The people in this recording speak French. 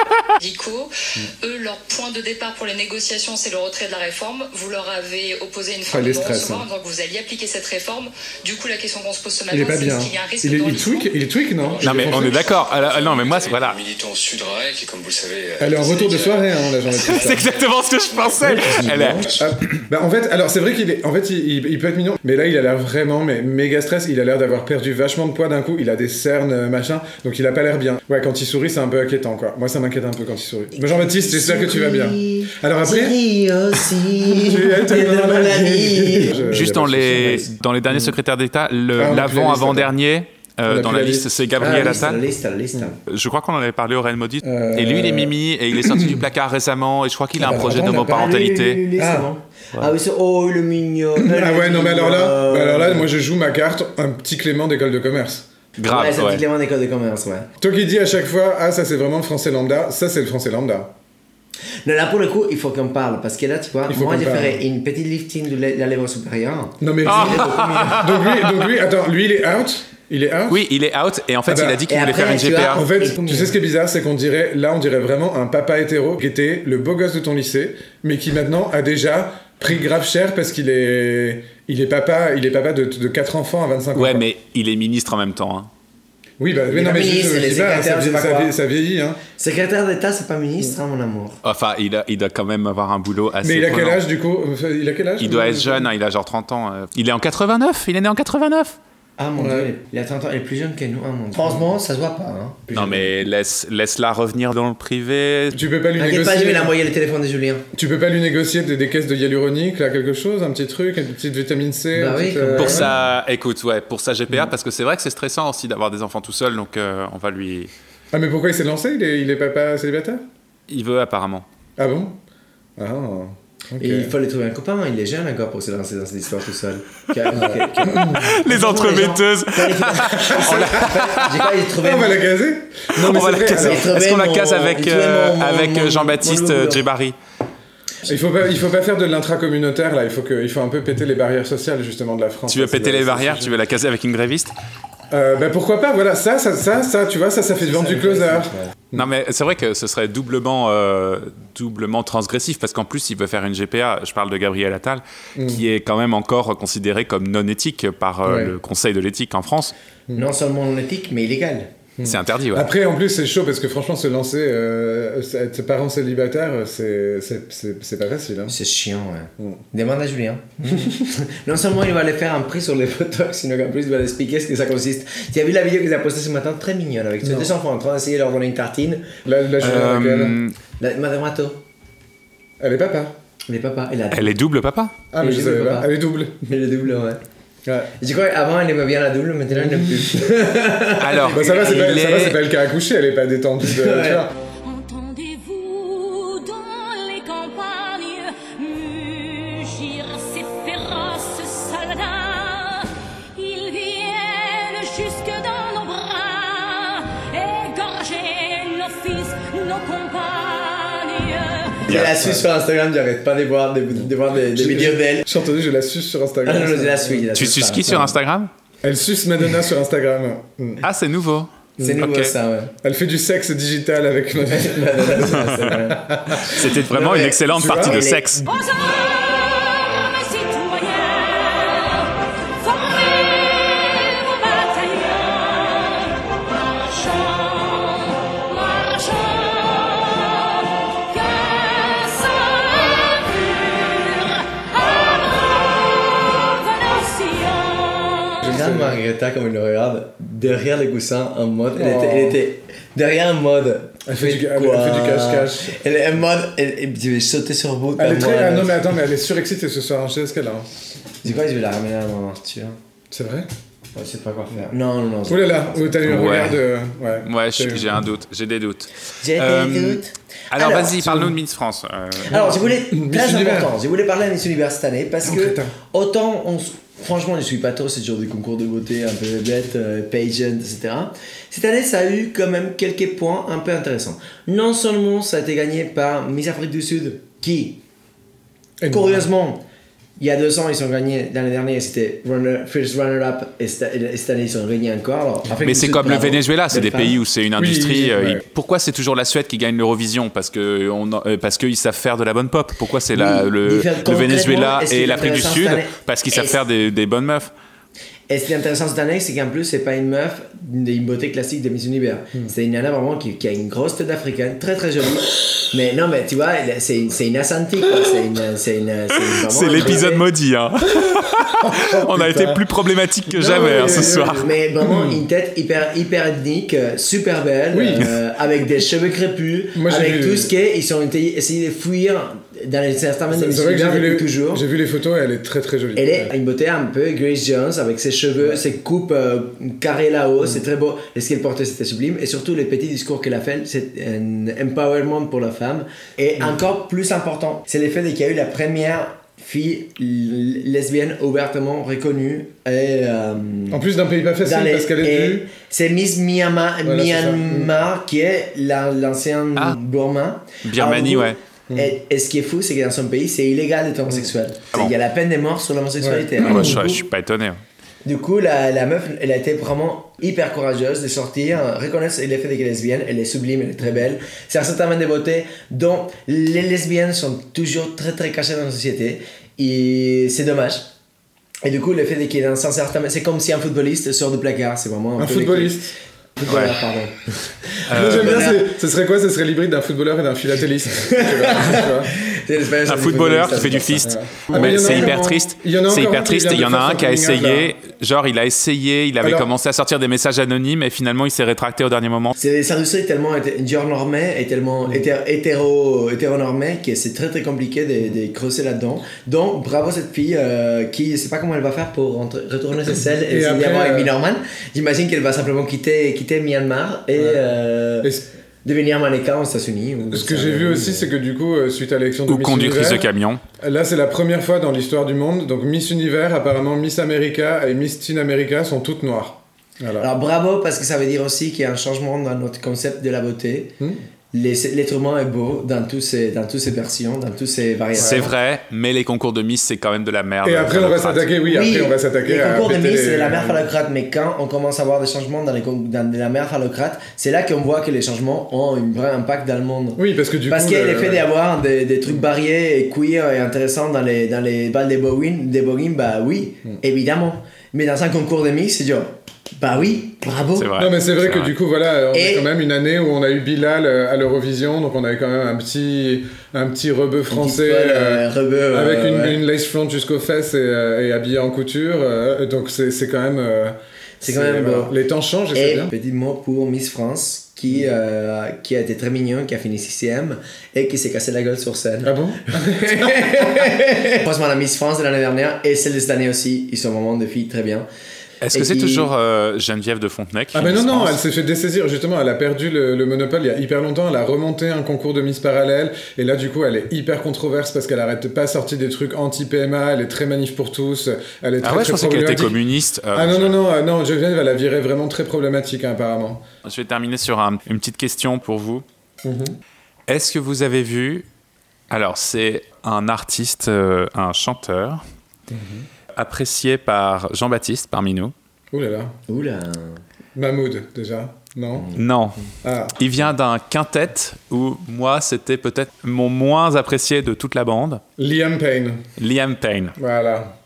Dico. Eux, leur point de départ pour les négociations, c'est le retrait de la réforme. Vous leur avez opposé une forme les de stress, non-recevoir, hein. donc vous alliez appliquer cette réforme. Du coup, la question qu'on se pose ce matin, Il est pas c'est bien. est-ce qu'il y a un risque Il, est, dans il le tweak, il tweak, non Il non, mais on français est d'accord. Alors, non, mais moi, c'est- voilà. Militant sudrail qui, comme vous le savez, Elle est en retour de soirée, hein, là, j'en ai C'est exactement ce que je pensais. Elle est- Hop. Bah, en fait, alors c'est vrai qu'il est, en fait, il, il- il peut être mignon, mais là, il a l'air vraiment, mais méga stress. Il a l'air d'avoir perdu vachement de poids d'un coup. Il a des cernes, euh, machin, donc il a pas l'air bien. Ouais, quand il sourit, c'est un peu inquiétant, quoi. Moi, ça m'inquiète un peu quand il sourit. Mais Jean-Baptiste, j'espère que tu vas bien. Alors J'ai après, ri aussi. tu es t'es dans la vie. Je- Juste dans j'avais les, cherché, dans les derniers secrétaires d'État, le- Ah, on a plus la l'avant liste, avant dernier On a dans plus la la liste, liste. c'est Ah, Gabriel la liste, la Attal. liste, la liste. Je crois qu'on en avait parlé au Reine Maudit. Euh, Et lui, il est mimi et il est sorti du placard récemment. Et je crois qu'il a Ah un bah, projet attends, on a pas- Ah, lui, d'homoparentalité. lui, lui, c'est Ah. bon. Ah oui, c'est- oh, le mignon. mais- Ah ouais, non, mais alors Euh, là, bah, alors là, moi, je joue ma carte, un petit Clément d'école de commerce. Grave, ouais, c'est ouais. un petit élément d'école de commerce, ouais. Toi qui dis à chaque fois, ah, ça c'est vraiment le français lambda, ça c'est le français lambda. Non, là, pour le coup, il faut qu'on parle. Parce que là, tu vois, Il faut moi, qu'on j'ai parle. fait une petite lifting de la, la lèvre supérieure. Non, mais Ah. donc, lui, donc lui, attends, lui, il est out Il est out Oui, il est out et en fait, Ah bah, il a dit qu'il et voulait après, faire une tu GPA. vois, En fait, Et- tu sais ce qui est bizarre, c'est qu'on dirait, là, on dirait vraiment un papa hétéro qui était le beau gosse de ton lycée, mais qui maintenant a déjà pris grave cher parce qu'il est, il est papa, il est papa de, de 4 enfants à 25 ans. Ouais, quoi. mais il est ministre en même temps. hein. Oui, bah, mais est non, mais juste, ministre, il est je dis pas, hein, ça, secrétaire, je sais vie- pas ça quoi. vie- ça vieillit, hein. Secrétaire d'État, c'est pas ministre, hein, mon amour. Enfin, il, a- il doit quand même avoir un boulot assez. Mais il a quel prenant. âge, du coup Enfin, Il a quel âge hein Il doit être jeune, hein, il a genre 30 ans. euh. Il est en 89, il est né en 89. Ah mon Ouais. dieu, il a 30 ans, il est plus jeune que nous. Ah, mon dieu. Franchement, ça se voit pas. Hein. Non, mais laisse- laisse-la revenir dans le privé. Tu peux pas lui T'inquiète pas, je négocier vais l'envoyer le téléphone de Julien. Tu peux pas lui négocier des, des caisses de hyaluronique, là, quelque chose, un petit truc, une petite vitamine C euh, Bah une oui, petite, quand même. Pour ouais. ça, écoute, ouais, pour sa GPA, parce que c'est vrai que c'est stressant aussi d'avoir des enfants tout seul, donc euh, on va lui. Ah, mais pourquoi il s'est lancé il est, il est papa célibataire Il veut apparemment. Ah bon Ah, ok. Et il faut lui trouver un copain, il est jeune encore pour se lancer dans cette histoire tout seul. Qu'a- qu'a- qu'a- Les entremetteuses J'ai pas j'ai trouvé. Ah, on va la gazer Non, On mais va c'est la vrai, casser. alors, alors. Est-ce qu'on la Mon- casse avec, mon- euh, mon- avec mon- euh, Jean-Baptiste mon- euh, mon- Djebari Il faut pas, il faut pas faire de l'intracommunautaire là. Il faut que, il faut un peu péter les barrières sociales justement de la France. Tu veux Ça, c'est péter la- les c'est- barrières c'est- Tu veux la caser avec une gréviste Euh, ben pourquoi pas Voilà, ça, ça, ça, ça, tu vois, ça, ça fait du vent du closer. Non, mais c'est vrai que ce serait doublement, euh, doublement transgressif, parce qu'en plus, il veut faire une GPA. Je parle de Gabriel Attal, qui est quand même encore considéré comme non éthique par euh, Ouais. le Conseil de l'éthique en France. Non seulement non éthique, mais illégal. C'est interdit, ouais. Après, en plus, c'est chaud parce que franchement, se lancer, euh, être parent célibataire, c'est, c'est, c'est, c'est pas facile. Hein. C'est chiant, ouais. Mm. Demande à Julien. non seulement il va aller faire un prix sur les photos, sinon qu'en plus il va lui expliquer ce que ça consiste. Tu as vu la vidéo qu'il a postée ce matin, très mignonne, avec ses deux enfants en train d'essayer de leur donner une tartine. Là, là, je suis Euh, avec elle. La, Madame Rato, Elle est papa. les papas, elle a Elle est double papa Ah, mais Elle je est savais double, pas. papa. Elle est double. Elle est double, ouais. Ouais. Je crois qu'avant elle aimait bien la double, maintenant elle n'aime plus. Alors, Bah, ça va, c'est il pas, ça va, est- c'est pas le cas à coucher. Elle est pas détendue. De, tu Ouais. vois. Entendez-vous dans les campagnes mugir ces féroces soldats Ils viennent jusque dans nos bras, égorger nos fils, nos compagnes. Je la suis sur Instagram, j'arrête pas de voir des, de voir des, des vidéos d'elle. Je suis entendu, je la suce sur Ah Instagram. non, non, je la suis. je la Tu suis suces qui sur Instagram Elle suce Madonna sur Instagram. Mm. Ah, c'est nouveau. C'est nouveau Ok. ça, ouais. Elle fait du sexe digital avec Madonna. C'est vrai. C'était vraiment Non, mais une excellente tu partie vois, de elle est- sexe. Aux armes, citoyens, formez vos bataillons, marchons, marchons, que s'affure à Je regarde Margarita comme elle nous regarde derrière les coussins en mode. Elle, était, elle était derrière en mode. Oh. Elle fait du- faites elle- elle quoi fait du cache-cache. Elle est en mode. Elle, elle- je vais sauter sur vous. Elle est comme très. moi, Ah elle- non, mais attends, mais elle est surexcitée ce soir. hein, Je sais ce qu'elle a. hein. Dis quoi, je vais la ramener à mon Arthur. C'est vrai Je sais pas quoi faire. Non, non, non. Ouh là là, oh, t'as eu un Ouais. regard de. Ouais, Ouais, T'as eu- je- j'ai un doute, j'ai des doutes. J'ai des Euh, doutes. Alors, Alors, Ah, vas-y, parle-nous de Miss France. euh. Alors, je voulais. Miss Très Univers. important, je voulais parler à Miss Univers cette année parce Oh, que putain. autant on. s- Franchement, je suis pas trop, c'est toujours des concours de beauté un peu bêtes, euh, pageant, etc. Cette année, ça a eu quand même quelques points un peu intéressants. Non seulement ça a été gagné par Miss Afrique du Sud, qui, Et Curieusement, il y a deux ans, ils ont gagné. L'année dernière, c'était runner, first runner-up. Et, cette- et cette année, ils ont gagné encore. Alors, Afrique Mais du c'est Sud, comme le bravo. Venezuela, c'est des Belle femme. pays où c'est une Oui, industrie. oui, euh, ouais. ils- Pourquoi c'est toujours la Suède qui gagne l'Eurovision Parce que on en- euh, parce qu'ils savent faire de la bonne pop. Pourquoi c'est la- Oui, ils le, savent le concrètement, Venezuela est-ce qu'il et est l'Afrique du intéressant Sud cette année Parce qu'ils savent Est-ce- faire des, des bonnes meufs. Et ce qui est intéressant cette année, c'est qu'en plus, c'est pas une meuf d'une beauté classique de Miss Univers. Hmm. C'est une nana vraiment qui, qui a une grosse tête africaine, très très jolie. mais non, mais tu vois, elle- c'est une, c'est une Asante, quoi. C'est une. C'est une- c'est une- vraiment C'est un l'épisode bébé. maudit. hein. on a été plus problématique que jamais mais- hein, ce soir. Mais vraiment Hmm. une tête hyper hyper ethnique, euh, super belle, Oui. euh, avec des cheveux crépus, Moi, j'ai avec vu- tout ce qu'est. Ils ont été- essayé de fuir dans les instruments de C'est Miss c'est vrai que j'ai Univers vu, depuis les... toujours. j'ai vu les photos et elle est très très jolie. Elle est une beauté un peu Grace Jones avec ses cheveux, ses coupes euh, carrées là-haut, c'est très beau. Et ce qu'elle portait, c'était sublime. Et surtout, les petits discours qu'elle a fait, c'est un empowerment pour la femme. Et encore plus important, c'est l'effet qu'il y a eu la première fille l- lesbienne ouvertement reconnue. Et, euh, En plus d'un pays pas facile dans les- parce qu'elle et est du. C'est Miss Myanmar, Voilà, c'est ça. Mm. Myanmar qui est la- l'ancien Ah. Burma. Birmanie, Alors, ouais. Et, et ce qui est fou, c'est que dans son pays, c'est illégal d'être homosexuel. Ah bon Il y a la peine de mort sur l'homosexualité. Ah bah, Du je, coup- je suis pas étonné. du coup, la, la meuf, elle a été vraiment hyper courageuse de sortir, euh, reconnaître l'effet qu'elle est lesbienne, elle est sublime, elle est très belle. C'est un certain de beauté dont les lesbiennes sont toujours très très cachées dans la société. Et c'est dommage. Et du coup, le fait qu'il est dans un certain... C'est comme si un footballiste sort du placard, c'est vraiment... Un peu l'équipe- footballiste. Footballeur, Ouais. pardon. Euh, Moi, j'aime bien, voilà. c'est- ce serait quoi Ce serait l'hybride d'un footballeur et d'un philatéliste. Tu vois, tu vois. C'est l'espagnol, Un c'est footballeur ça, qui fait du c'est ça. fist. Ouais. Ah, Mais Il y en a c'est un hyper qui- triste. il y en a C'est encore hyper un qui triste. vient Il y de en a faire un son qui a coming out, essayé. Genre, il a essayé. Il avait Alors- commencé à sortir des messages anonymes et finalement, il s'est rétracté au dernier moment. C'est des industries tellement hété- durnormées et Mm. tellement hété- hétéro, hétéronormées que c'est très très compliqué de, de creuser là-dedans. Donc bravo cette fille euh, qui, je sais pas comment elle va faire pour rentrer- retourner ses selles Et et, s'y après, avoir avec euh, Norman. J'imagine qu'elle va simplement quitter, quitter Myanmar et euh, Et ce- devenir mannequin aux États-Unis. ou ce que ça, j'ai vu euh, aussi, c'est que du coup, euh, suite à l'élection de Ou Miss conductrice de Univers, camion. Là, c'est la première fois dans l'histoire du monde. Donc, Miss Univers, apparemment Miss America et Miss Teen America sont toutes noires. Voilà. Alors bravo parce que ça veut dire aussi qu'il y a un changement dans notre concept de la beauté. Hmm. Les- L'être humain est beau dans tous ses, dans tous ses versions, dans tous ses variations. C'est vrai, mais les concours de Miss, c'est quand même de la merde. et après, on va s'attaquer, oui, après, on va s'attaquer Les à. concours de péter Miss, les- c'est la mère phallocrate, mais quand on commence à voir des changements dans, les con- dans la mère phallocrate, c'est là qu'on voit que les changements ont un vrai impact dans le monde. Oui, parce que du Parce coup. euh, qu'il y a le- l'effet d'avoir des, des trucs barriers et queer et intéressants dans les, dans les balles des bowling, des bowling, bah oui, Hmm. évidemment. Mais dans un concours de Miss, c'est genre, bah oui, bravo. C'est vrai. non mais c'est vrai que du coup voilà on Et- a quand même une année où on a eu Bilal euh, à l'Eurovision donc on avait quand même un petit un petit rebeu français Petite folle, euh, euh, rebeu, avec euh, une, ouais. une lace front jusqu'aux fesses et, euh, et habillé en couture euh, donc c'est c'est quand même euh, C'est quand même beau. les temps changent et c'est Et bien petit mot pour Miss France, qui, euh, qui a été très mignon, qui a fini 6ème et qui s'est cassé la gueule sur scène. ah bon Franchement, la Miss France de l'année dernière et celle de cette année aussi, ils sont vraiment des filles très bien. Est-ce que Et c'est qui- toujours euh, Geneviève de Fontenay qui Ah ben non, se non, lance elle s'est fait dessaisir, justement, elle a perdu le, le monopole il y a hyper longtemps, elle a remonté un concours de Miss Parallèle, et là du coup elle est hyper controverse parce qu'elle arrête pas sorti des trucs anti-PMA, elle est très manif pour tous, elle est très Ah ouais, je très pensais qu'elle était problématique. communiste. Euh, Ah non, non, non, euh, non, Geneviève, elle a viré vraiment très problématique hein, apparemment. Je vais terminer sur un- une petite question pour vous. Mhm. Est-ce que vous avez vu. Alors, c'est un artiste, euh, un chanteur, Mhm. apprécié par Jean-Baptiste parmi nous. Ouh là là. Oula. Mahmoud, déjà, non Non. Ah, Il vient d'un quintet où moi, c'était peut-être mon moins apprécié de toute la bande, Liam Payne, Liam Payne. voilà.